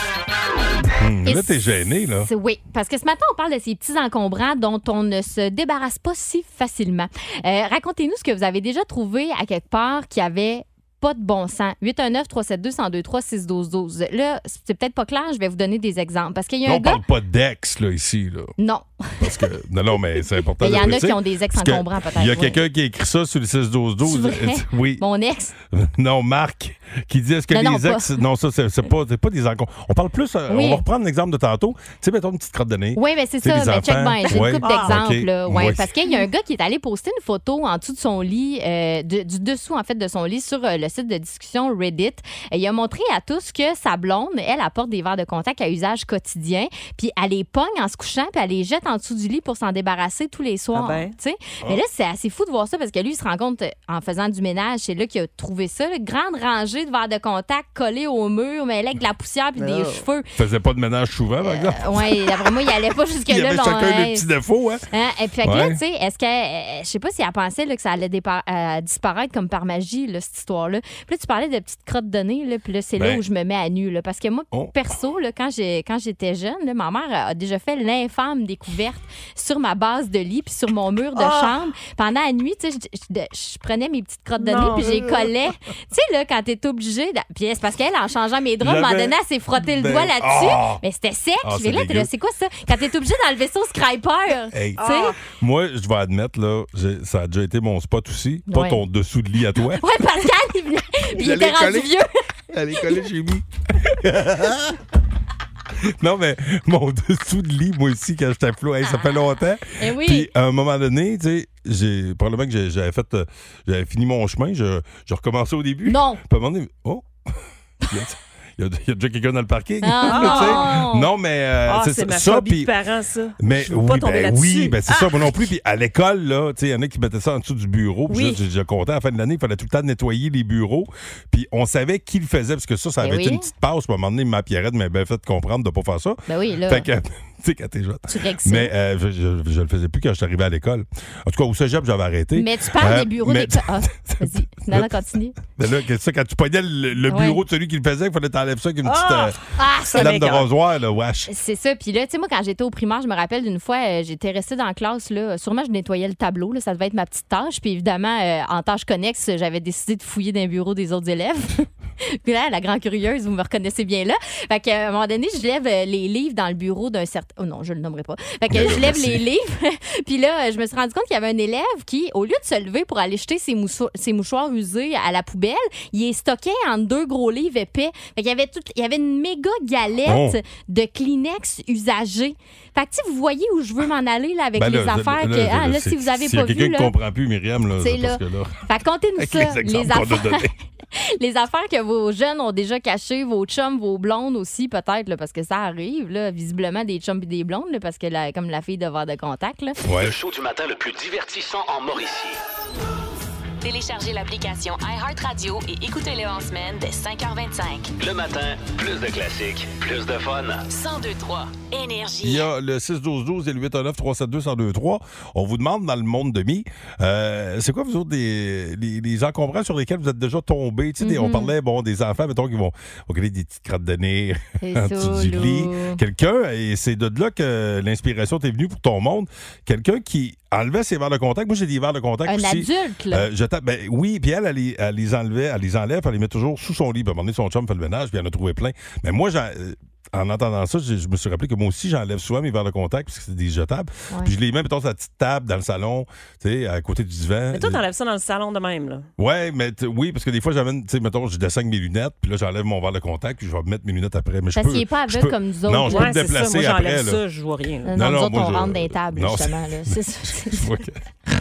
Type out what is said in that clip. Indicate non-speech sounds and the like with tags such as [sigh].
Hum, là, t'es gêné, là. C'est- Oui, parce que ce matin, on parle de ces petits encombrants dont on ne se débarrasse pas si facilement. Euh, Racontez-nous ce que vous avez déjà trouvé à quelque part qui avait pas de bon sens. 819-372-1023-612-12. Là, c'est peut-être pas clair, je vais vous donner des exemples. Parce qu'il y a Là, un on gars... parle pas d'ex, là, ici, là. [laughs] Non, Parce que, non, non, mais c'est important. Mais il y de en a préciser, qui ont des ex parce que encombrants, peut-être, Il y a oui. quelqu'un qui a écrit ça sur le 6-12-12. C'est vrai? Euh, [laughs] Oui. mon ex. [laughs] Non, Marc, qui dit est-ce que Non, non, les ex. Non, ça, c'est c'est pas, c'est pas des encombrants. On parle plus. euh, Oui. On va reprendre l'exemple de tantôt. Tu sais, mettons une petite crotte de nez. Oui, mais c'est Tu sais, ça. les Mais enfants, check bien, j'ai ouais. une couple Ah, d'exemples. ok. là. Ouais, Ouais. Parce qu'il y a un gars qui est allé poster une photo en dessous de son lit, euh, de- du dessous en fait de son lit sur euh, le site de discussion Reddit. Et il a montré à tous que sa blonde, elle apporte des verres de contact à usage quotidien, puis elle les pogne en se couchant, puis elle les jette en dessous du lit pour s'en débarrasser tous les soirs. Ah ben. tu sais. Mais là, c'est assez fou de voir ça parce que lui, il se rend compte euh, en faisant du ménage, c'est là qu'il a trouvé ça, là, grande rangée de verres de contact collés au mur, mais avec de la poussière puis des cheveux. Faisait pas de ménage souvent, par exemple. Oui, d'après moi, il allait pas Il y jusque-là. avait là, chacun on- des petits défauts, hein? Hein? Et puis, fait que là, Ouais. tu sais, est-ce que. euh, je sais pas si elle pensait là, que ça allait dépa- euh, disparaître comme par magie, là, cette histoire-là. Puis là, tu parlais de petites crottes de nez, là, puis là, c'est Ben. là où je me mets à nu, là. Parce que moi, Oh. perso, là, quand, j'ai, quand j'étais jeune, là, ma mère a déjà fait l'infâme découverte sur ma base de lit, puis sur mon mur de chambre. Pendant la nuit, tu sais, je- je je- je prenais mes petites crottes de nez, Non. puis je les collais. tu sais, là, quand t'es obligé. de- Puis c'est parce qu'elle, en changeant mes draps, à un moment J'avais- donné, elle s'est frottée le Ben, doigt là-dessus. ah! Mais c'était sec. Ah, je c'est vais là, t'es là, dégueu. c'est quoi ça? Quand t'es obligé d'enlever ça au scraper. Hey. Ah. Tu sais? Moi, je vais admettre, là, j'ai- ça a déjà été mon spot aussi. Pas Ouais. ton dessous de lit à toi. Ouais, Pascal, il venait. Puis il J'allais était rendu coller. vieux. À l'école, j'ai mis. [laughs] non, mais mon dessous de lit, moi aussi, quand j'étais flou, hey, ça fait longtemps. Eh oui. Puis à un moment donné, tu sais, j'ai probablement que j'ai- j'avais fait, euh, j'avais fini mon chemin, je, je recommençais au début. Non. Puis à un moment donné, oh, [laughs] il y a, il y a- il y a déjà quelqu'un dans le parking. Ah, [laughs] Tu sais, non, mais euh, Ah, c'est c'est ma ça. phobie puis- de parents, ça. mais je veux oui, pas tomber ben, là-dessus. oui, ben c'est Ah! ça, moi non plus. Puis à l'école, là, tu sais, il y en a qui mettaient ça en dessous du bureau. Puis Oui. juste, j'ai déjà compté, à la fin de l'année, il fallait tout le temps nettoyer les bureaux. Puis on savait qui le faisait, parce que ça, ça Ben avait été oui. une petite passe. Puis à un moment donné, ma Pierrette m'avait bien fait comprendre de ne pas faire ça. Ben oui, là. Fait que [laughs] sais, quand t'es jeune. Tu règles ça. Mais euh, je, je- je le faisais plus quand je suis arrivé à l'école. En tout cas, au cégep, j'avais arrêté. Mais tu parles Euh, des bureaux mais- [laughs] d'école. Ah, vas-y. Non, non, continue. Mais là, que ça, quand tu pognais le, le Ouais. bureau de celui qui le faisait, il fallait t'enlèves ça avec une petite Ah, euh, Ah, c'est lame de dégueu. rasoir, là, wesh. C'est ça. Puis là, tu sais, moi, quand j'étais au primaire, je me rappelle d'une fois, euh, j'étais restée dans la classe. Là, sûrement, je nettoyais le tableau. Là, ça devait être ma petite tâche. Puis évidemment, euh, en tâche connexe, j'avais décidé de fouiller dans les bureaux des autres élèves. [laughs] Puis là, la grande curieuse, vous me reconnaissez bien là. Fait qu'à un moment donné, je lève euh, les livres dans le bureau d'un certain. Oh non, je le nommerai pas. Fait que Ben là, je lève merci. les livres. [laughs] Puis là, euh, je me suis rendu compte qu'il y avait un élève qui, au lieu de se lever pour aller jeter ses, mousseau- ses mouchoirs usés à la poubelle, il est stocké entre deux gros livres épais. Fait qu'il y avait, tout... il y avait une méga galette Oh. de Kleenex usagés. Fait que, tu sais, vous voyez où je veux m'en aller là, avec Ben les là, affaires. là, que, ah, là, là, c'est- si vous avez s'il pas y a vu. quelqu'un Là, qui comprend plus, Myriam, là, C'est c'est parce là. que là, fait que comptez-nous avec ça, les exemples qu'on a affaires. donnés. [laughs] les affaires que vos jeunes ont déjà cachées, vos chums, vos blondes aussi, peut-être, là, parce que ça arrive, là, visiblement, des chums et des blondes, là, parce que, la- comme la fille de verre de contact, là. [laughs] Ouais. Le show du matin le plus divertissant en Mauricie. Téléchargez l'application iHeartRadio et écoutez-le en semaine dès 5h25. Le matin, plus de classiques, plus de fun. 1023 Il Énergie. y a le 6-12-12 et le 819-372-1023. On vous demande dans le monde de mi, euh, c'est quoi, vous autres, des, les, les encombrants sur lesquels vous êtes déjà tombés? Tu sais, des- On Mhm. parlait bon, des enfants, mettons, qui vont, vont créer des petites crottes de nez [laughs] C'est en dessous du ça, lit. là. Quelqu'un, et c'est de là que l'inspiration t'est venue pour ton monde, quelqu'un qui enlevait ses verres de contact. Moi, j'ai des verres de contact Un aussi. adulte, là. Euh, je tape- ben oui, puis elle, elle, les- elle les enlevait, elle les enlève, puis elle les met toujours sous son lit. Puis à un moment donné, son chum fait le ménage, puis elle en a trouvé plein. Mais moi, j'en- euh, en entendant ça, je, je me suis rappelé que moi aussi, j'enlève souvent mes verres de contact, parce que c'est des jetables. Ouais. Puis je les mets, mettons, sur la petite table dans le salon, tu sais, à côté du divan. Mais toi, t'enlèves ça dans le salon de même, là. Ouais, mais t- oui, parce que des fois, j'amène, tu sais, mettons, je dessine mes lunettes, puis là, j'enlève mon verre de contact, puis je vais mettre mes lunettes après. Mais je Parce peux. qu'il n'est pas je aveugle peux- comme nous autres. Non, je peux là. Ouais, me c'est ça. déplacer Moi, après. j'enlève là. ça, je vois rien. là. Non, Non, nous non, autres, moi, on je- rentre dans les tables, Non, justement. Là. C'est ça. c'est ça. Ok.